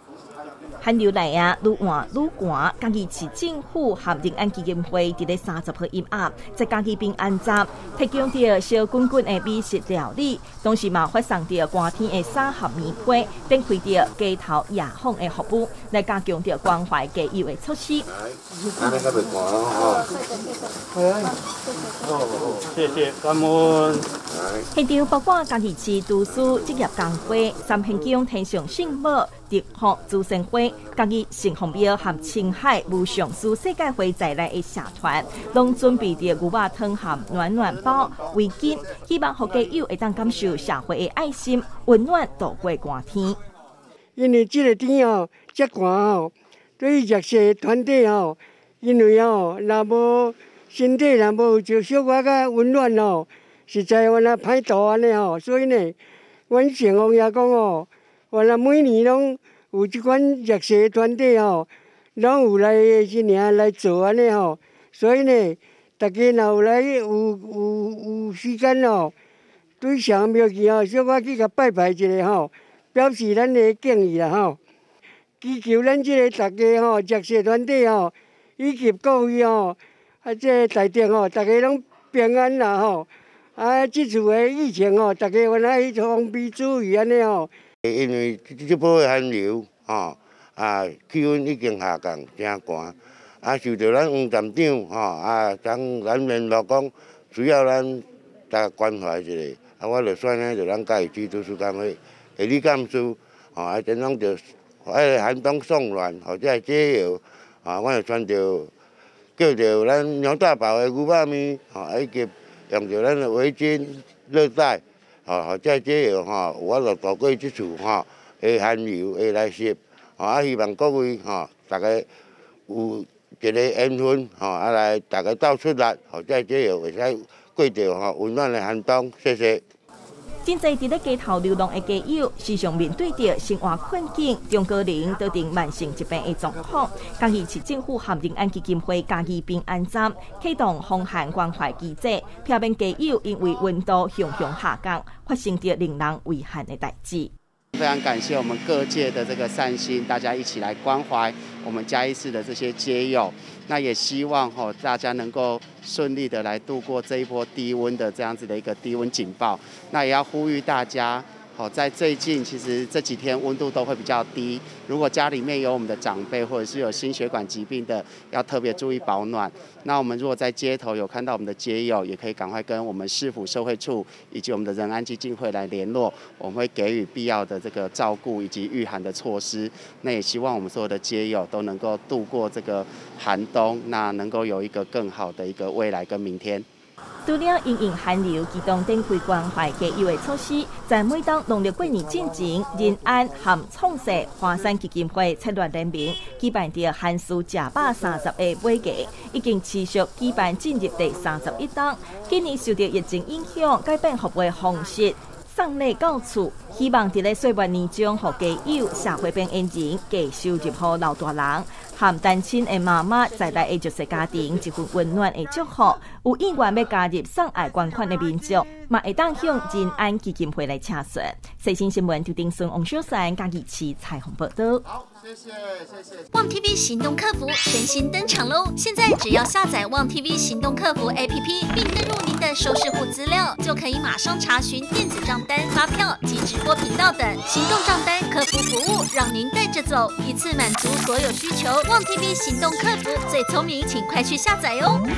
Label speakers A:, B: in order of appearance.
A: 寒流来啊，愈换愈寒。家己市政府和仁安基金会伫咧三十号阴暗，在家己边安站，提供着小滚滚的美食料理，同时嘛发送着寒天的衫和棉被，展开着街头夜访的服务，来加强着关怀给予的措施。
B: 安尼较袂寒咯，吼。
C: 谢谢，感恩。
A: 现场包括家己市读书职业工会、三片江天上圣母。德福朱生辉，家己新红标和青海无上书世界会在内的社团，拢准备着牛肉汤和暖暖包、围巾，希望好家友会当感受社会的爱心，温暖度过寒天。
D: 因为这个天哦，遮寒哦，对于弱势团体哦，因为哦，若无身体若无就小可较温暖哦，实在我那歹度安尼哦，所以呢，阮城隍爷讲哦。原来每年拢有即款弱势团体吼，拢有来即年来做安尼吼，所以呢，大家若有来有有有时间吼，对上庙去吼，小可去甲拜拜一下吼，表示咱的敬意啦吼。祈求咱即个大家吼弱势团体吼，以及各位吼，啊即个大众吼，大家拢平安啦吼。啊，即次的疫情吼，大家原来防备注意安尼吼。
B: 因为这波寒流，吼啊，气温已经下降，真寒。啊，受到咱黄站长，吼啊，咱咱联络讲，需要咱大家关怀一下。啊，我就选呢，就咱家己图书工会的李干事，吼啊，真拢着，迄个寒冬送暖，或者系解药，啊，我就选着叫着咱牛大宝的牛肉面，吼，以及用着咱的围巾、热带。吼，即即个吼，我著度过即次吼，下寒流下来袭，吼啊，希望各位吼，大家有一个缘分吼，啊来大家到出力，或者即个会使过着吼温暖的寒冬，谢谢。
A: 真侪伫咧街头流浪的街友，时常面对着生活困境、中高龄得定慢性疾病的状况。家己市政府和仁安基金会家己平安站启动防寒关怀机制，避免街友因为温度向向下降，发生着令人遗憾的代志。
E: 非常感谢我们各界的这个善心，大家一起来关怀我们嘉义市的这些街友。那也希望吼大家能够顺利的来度过这一波低温的这样子的一个低温警报。那也要呼吁大家。好，在最近其实这几天温度都会比较低。如果家里面有我们的长辈或者是有心血管疾病的，要特别注意保暖。那我们如果在街头有看到我们的街友，也可以赶快跟我们市府社会处以及我们的仁安基金会来联络，我们会给予必要的这个照顾以及御寒的措施。那也希望我们所有的街友都能够度过这个寒冬，那能够有一个更好的一个未来跟明天。
A: 除了因应寒流，机动展开关怀给予的措施，在每当农历过年之前，仁安含创社华山基金会策略联名举办着寒暑假百三十个杯计，已经持续举办进入第三十一档。今年受到疫情影响，改变服务方式。送礼到厝，希望伫咧岁末年终，互家友社会变安静，给收入好老大人，含单亲的妈妈在来的就是家庭一份温暖的祝福。有意愿要加入送爱捐款的民众，嘛会当向仁安基金会来查询。最新新闻，就丁顺王小山加一起彩虹报道。
F: 谢谢谢谢。旺 TV 行动客服全新登场喽！现在只要下载旺 TV 行动客服 APP，并登入在收视户资料，就可以马上查询电子账单、发票及直播频道等行动账单客服服务，让您带着走，一次满足所有需求。旺 TV 行动客服最聪明，请快去下载哦！